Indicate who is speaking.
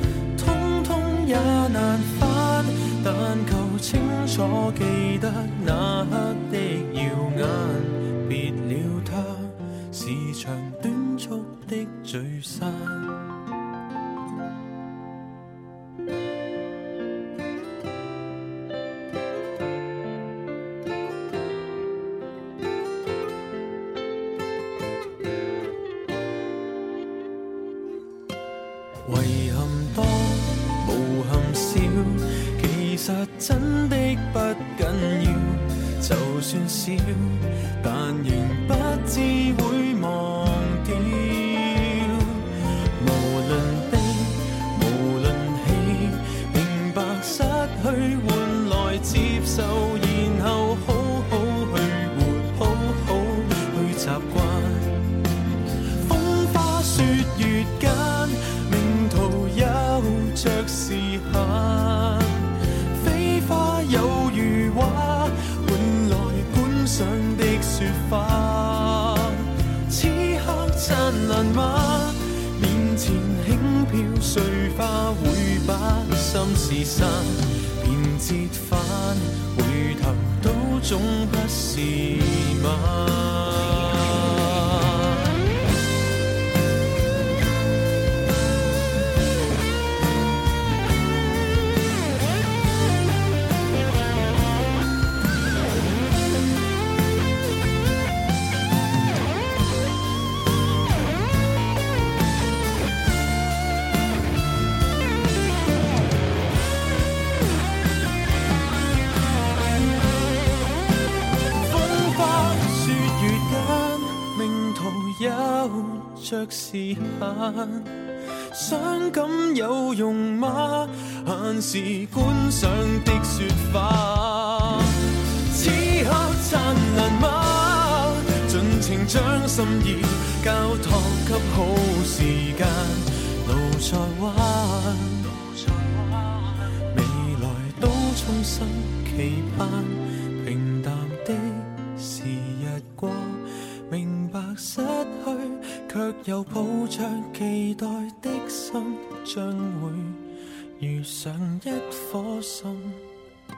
Speaker 1: 通通也難返。但求清楚記得那刻的耀眼，別了他，是場短促的聚散。遺憾多，無憾少，其實真的不緊要。就算少，但仍不知會忘掉。無論悲，無論喜，明白失去換來接受，然後好好去活，好好去習慣。風花雪月間，命途有着時限。飛花有如畫，換來觀賞的雪花。此刻燦爛嗎？面前輕飄碎花，會把心事散，便折返，回頭都總不是晚。風花雪月間，命途有着時限。傷感有用嗎？限時觀賞的雪花，此刻燦爛嗎？盡情將心意交託給好時間，路在彎。未來都衷心期盼，平淡的是日光，明白失去，卻又抱着期待的心，將會遇上一顆心，